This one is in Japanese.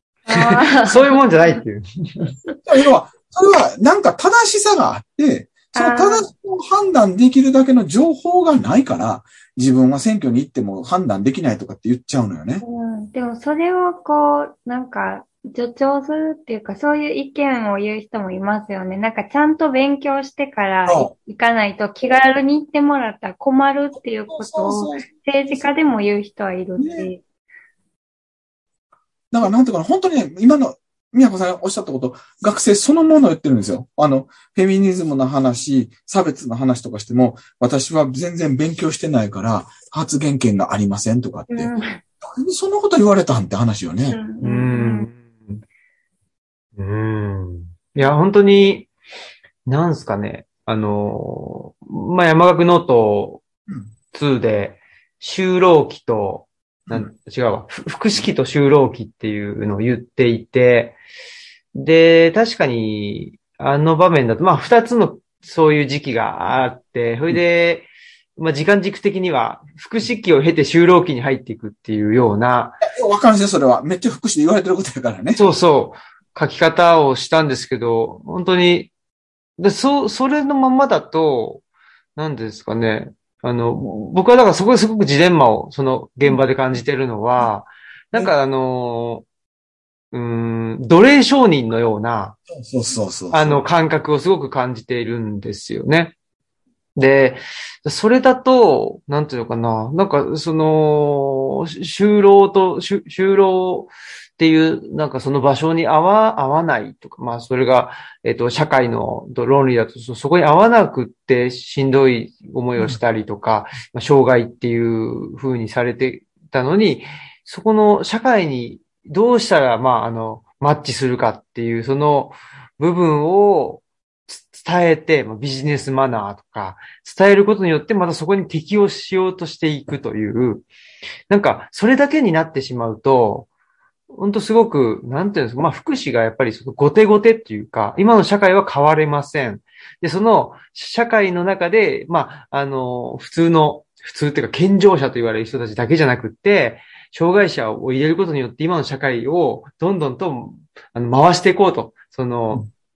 そういうもんじゃないっていう。要は、それはなんか正しさがあって、その正しさを判断できるだけの情報がないから、自分は選挙に行っても判断できないとかって言っちゃうのよね。うん、でもそれをこう、なんか、助長するっていうか、そういう意見を言う人もいますよね。なんかちゃんと勉強してから行かないと気軽に行ってもらったら困るっていうことを政治家でも言う人はいるし。だからなんていうかな、本当にね、今の宮子さんがおっしゃったこと、学生そのものを言ってるんですよ。あの、フェミニズムの話、差別の話とかしても、私は全然勉強してないから発言権がありませんとかって。うん、そんなこと言われたんって話よね。うん。うん。いや、本当に、なんすかね。あの、まあ、山岳ノート2で、就労期と、なん違うわ。複式と就労期っていうのを言っていて、で、確かに、あの場面だと、まあ、二つのそういう時期があって、それで、まあ、時間軸的には、福祉期を経て就労期に入っていくっていうような。わかるんですよ、それは。めっちゃ福祉で言われてることやからね。そうそう。書き方をしたんですけど、本当に、で、そ、それのままだと、何ですかね。あの、僕はだからそこですごくジレンマを、その現場で感じてるのは、なんかあの、うん、奴隷商人のような、そうそうそうあの感覚をすごく感じているんですよね。で、それだと、なんていうのかな、なんかその、就労と、就労っていう、なんかその場所に合わ、合わないとか、まあそれが、えっ、と、社会の論理だと、そこに合わなくってしんどい思いをしたりとか、まあ、障害っていう風にされてたのに、そこの社会にどうしたら、まあ、あの、マッチするかっていう、その部分を伝えて、ビジネスマナーとか、伝えることによってまたそこに適応しようとしていくという、なんか、それだけになってしまうと、本当すごく、なんていうんですか、まあ、福祉がやっぱりその後手後手っていうか、今の社会は変われません。で、その社会の中で、まあ、あの、普通の、普通っていうか健常者と言われる人たちだけじゃなくって、障害者を入れることによって今の社会をどんどんとあの回していこうと、その、